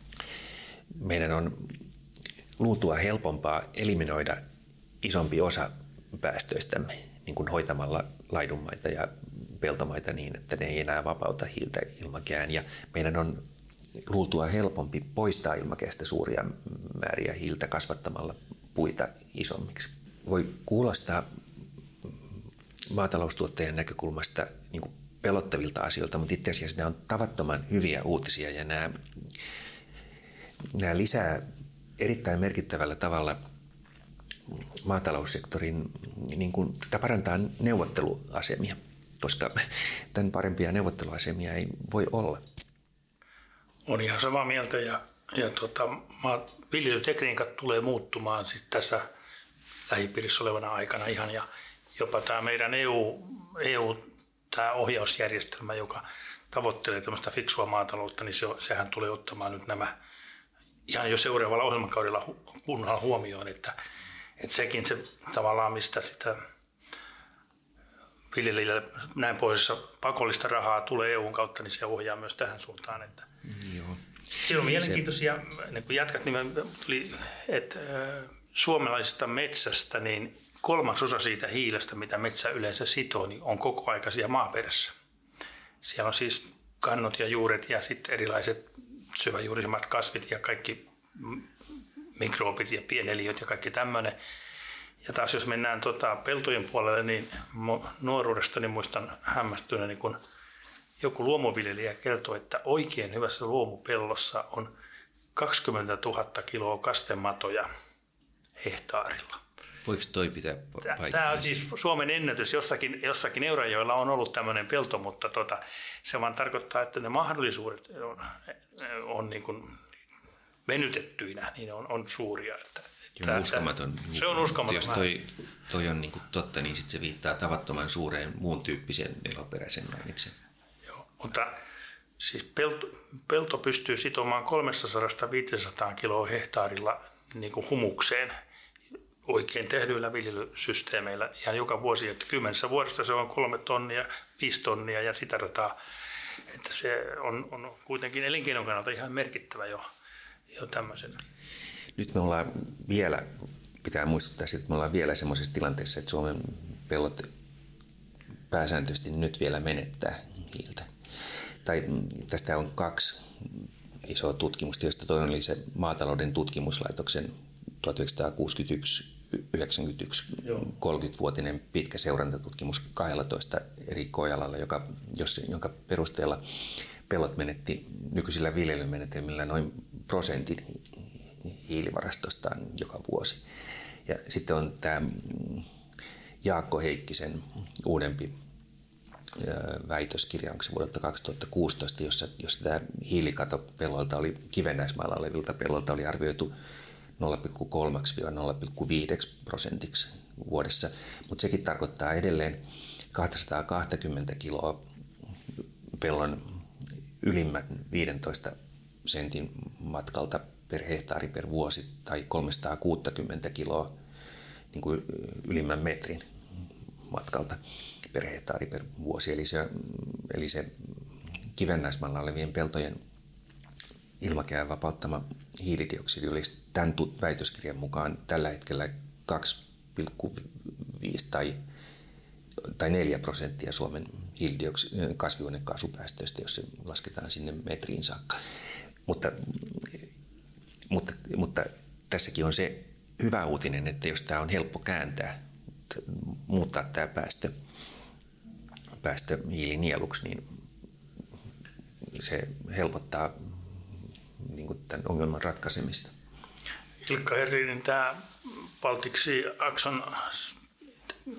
meidän on luutua helpompaa eliminoida isompi osa päästöistämme niin kuin hoitamalla laidunmaita ja peltomaita niin, että ne ei enää vapauta hiiltä ilmakään. Ja meidän on luultua helpompi poistaa ilmakehästä suuria määriä hiiltä kasvattamalla puita isommiksi. Voi kuulostaa maataloustuottajan näkökulmasta niin kuin pelottavilta asioilta, mutta itse asiassa nämä on tavattoman hyviä uutisia ja nämä, nämä lisää erittäin merkittävällä tavalla maataloussektorin, niin kuin, tämä parantaa neuvotteluasemia, koska tämän parempia neuvotteluasemia ei voi olla. On ihan samaa mieltä ja, ja tota, viljelytekniikat tulee muuttumaan sit tässä lähipiirissä olevana aikana ihan ja jopa tämä meidän EU, EU tämä ohjausjärjestelmä, joka tavoittelee tämmöistä fiksua maataloutta, niin se, sehän tulee ottamaan nyt nämä ihan jo seuraavalla ohjelmakaudella kunnolla huomioon, että, että sekin se tavallaan, mistä sitä viljelijälle näin pohjoisessa pakollista rahaa tulee EUn kautta, niin se ohjaa myös tähän suuntaan, että Joo. Siinä on mielenkiintoisia, niin kun jatkat, niin tuli, että suomalaisesta metsästä niin kolmasosa siitä hiilestä, mitä metsä yleensä sitoo, niin on koko aikaisia maaperässä. Siellä on siis kannot ja juuret ja sitten erilaiset syväjuurisemmat kasvit ja kaikki mikroobit ja pieneliöt ja kaikki tämmöinen. Ja taas jos mennään tota peltojen puolelle, niin nuoruudestani muistan hämmästyneeni, kun – joku luomuviljelijä kertoi, että oikein hyvässä luomupellossa on 20 000 kiloa kastematoja hehtaarilla. Voiko toi pitää paikkaa? Tämä on siis Suomen ennätys. Jossakin, jossakin Eurajoilla on ollut tämmöinen pelto, mutta tota, se vaan tarkoittaa, että ne mahdollisuudet on, on niin kuin venytettyinä, niin on, on suuria. Että, Tämä, uskomaton. Se on uskomaton. Jos toi, toi on niin kuin totta, niin sit se viittaa tavattoman suureen muun tyyppisen eloperäisen aineksen. Mutta siis pelto, pelto pystyy sitomaan 300-500 kiloa hehtaarilla niin kuin humukseen oikein tehdyillä viljelysysteemeillä ihan joka vuosi. Että kymmenessä vuodessa se on kolme tonnia, viisi tonnia ja sitä rataa. Että se on, on kuitenkin elinkeinon kannalta ihan merkittävä jo, jo tämmöisenä. Nyt me ollaan vielä, pitää muistuttaa että me ollaan vielä semmoisessa tilanteessa, että Suomen pellot pääsääntöisesti nyt vielä menettää hiiltä tai tästä on kaksi isoa tutkimusta, josta toinen oli se maatalouden tutkimuslaitoksen 1961 91 30-vuotinen pitkä seurantatutkimus 12 eri koealalla, joka, jos, jonka perusteella pellot menetti nykyisillä viljelymenetelmillä noin prosentin hiilivarastostaan joka vuosi. Ja sitten on tämä Jaakko Heikkisen uudempi väitöskirja, onko se vuodelta 2016, jossa, jossa tämä hiilikato pellolta oli, kivennäismaalla olevilta pellolta oli arvioitu 0,3-0,5 prosentiksi vuodessa, mutta sekin tarkoittaa edelleen 220 kiloa pellon ylimmän 15 sentin matkalta per hehtaari per vuosi tai 360 kiloa niin kuin ylimmän metrin matkalta per hehtaari per vuosi. Eli se, eli se kivennäismalla olevien peltojen ilmakehään vapauttama hiilidioksidi olisi tämän väitöskirjan mukaan tällä hetkellä 2,5 tai, tai 4 prosenttia Suomen kasvihuonekaasupäästöistä, jos se lasketaan sinne metriin saakka. Mutta, mutta, mutta tässäkin on se hyvä uutinen, että jos tämä on helppo kääntää, muuttaa tämä päästö, päästö hiilinieluksi, niin se helpottaa niin kuin tämän ongelman ratkaisemista. Ilkka Herrinin tämä Baltiksi Akson